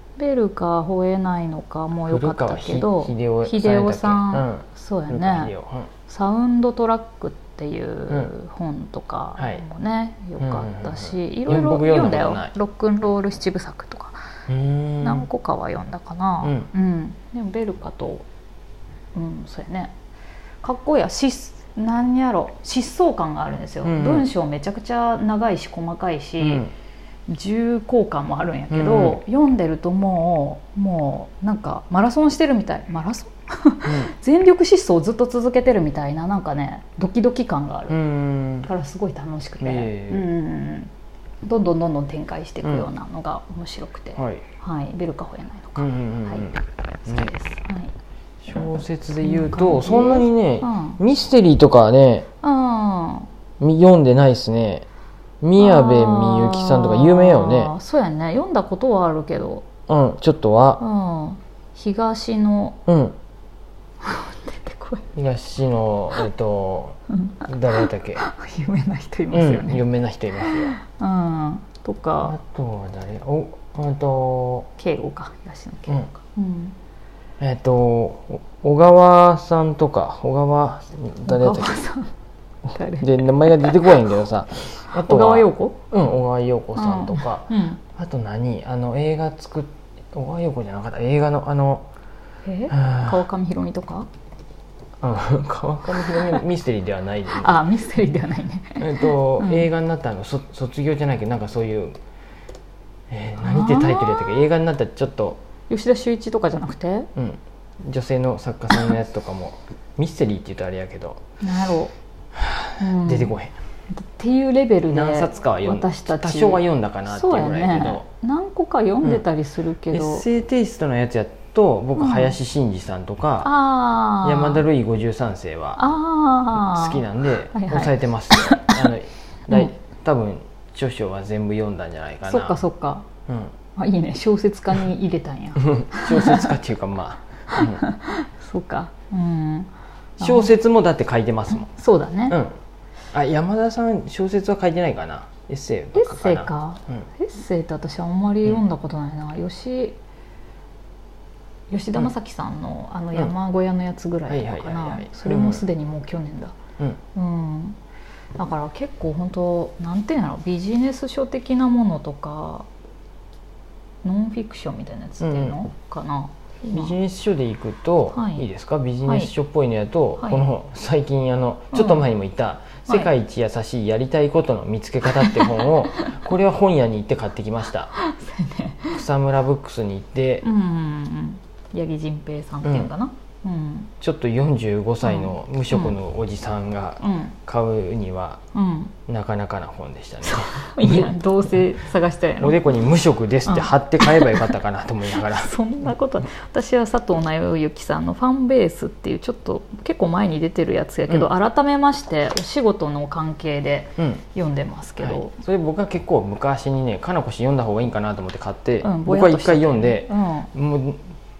ベルか吠えないのかも良かったけど古川ひ秀夫さんさんやったっけそうやベルカね秀夫サウンドトラックっていうう本とかもね、良よかったし、うんうんうんいろいろ僕読読んんだだことよないロックンロール七部作とかうん。うーん何個かは読んだかな、うんでもベルカとうんそうやねかっこいいやし何やろ疾走感があるんですよ、うんうん文章めちゃくちゃ長いし細かいし、うん重厚感もあるんやけうんうんど、読んでるともうもうなんかマラソンしてるみたいマラソン全力疾走をずっと続けてるみたいななんかねドキドキ感がある、うーんからすごい楽しくて、ええうんどんどんどんどん展開していくようなのが面白くて、はいはい。ベルカホやないのうか、んうんうんはういん。好きです、はい小説で言うそんな感とじそんなにね、うミステリーとかはねあみ読んでないですね宮部みゆきさんとか有名やよねそうやね読んだことはあるけど、うんちょっとうはん、東の うん出てこい、東のえっ とうん、 誰だっけ、有名な人いまうすんよね、有名な人いますようんとあかとは誰おあと敬語か東の敬語か、うんえっとお小川さんとか小川誰だっ小川けさん誰で名前が出てこないんだけど さあ小とは川陽子うん小川陽子さんとか、うんあと何あの映画作っ小川陽子じゃなかった映画のあのえあー川上弘美とかうん 川上弘美ミステリーではないですねあミステリーではないねえっと、うん映画になったのそ卒業じゃないけどなんかそういう、えー何てタイトルやったっけ映画になったちょっと、吉田修一とかじゃなくてうん、女性の作家さんのやつとかもミステリーって言うとあれやけどなんやろう、うん出てこへん、っていうレベルで何冊かは読ん私たち多少は読んだかなっていうそうやぐらいやけどね何個か読んでたりするけエど、ッセイテイストのやつやと僕うん林真二さんとか、ああ山田るい53世はああ好きなんではいはい抑えて ます、あのだいうん多分著書は全部読んだんじゃないかなそっかそっかうん、 あいいね小説家に入れたんや小説家っていうかまあ、 うんそうかうん小説もだって書いてますもん、そうだね、うん、あ山田さん小説は書いてないかなエッセイエばっッかセかイなかうんエッセイって私あんまり読んだことないな、吉吉田正樹さんのあの山小屋のやつぐらいとかかはいはいなはいはいそれもすでにもう去年だうんうんだから結構本当なんていうんだろうビジネス書的なものとかノンフィクションみたいなやつっていううんうのかな、ビジネス書で行くと、はいい、いですかビジネス書っぽいのやと、はいこの最近あのうんちょっと前にも言った「はい世界一優しいやりたいことの見つけ方」って本 をこれは本屋に行って買ってきました草むらブックスに行ってうんうんうん八木仁平さんっていうんだなうんちょっと45歳の無職のおじさんがうん買うにはうん、なかなかな本でしたねいやどうせ探したやおろでこに「無職です」って貼って買えばよかったかなと思いなが らそんなことない私は佐藤直之さんの「ファンベース」っていうちょっと結構前に出てるやつやけど、う改めましてお仕事の関係でうん読んでますけはいど、、それ僕は結構昔にねかなこし読んだ方がいいんかなと思って買って、うんぼ僕やはっと一して回読んで、うん、もう、うん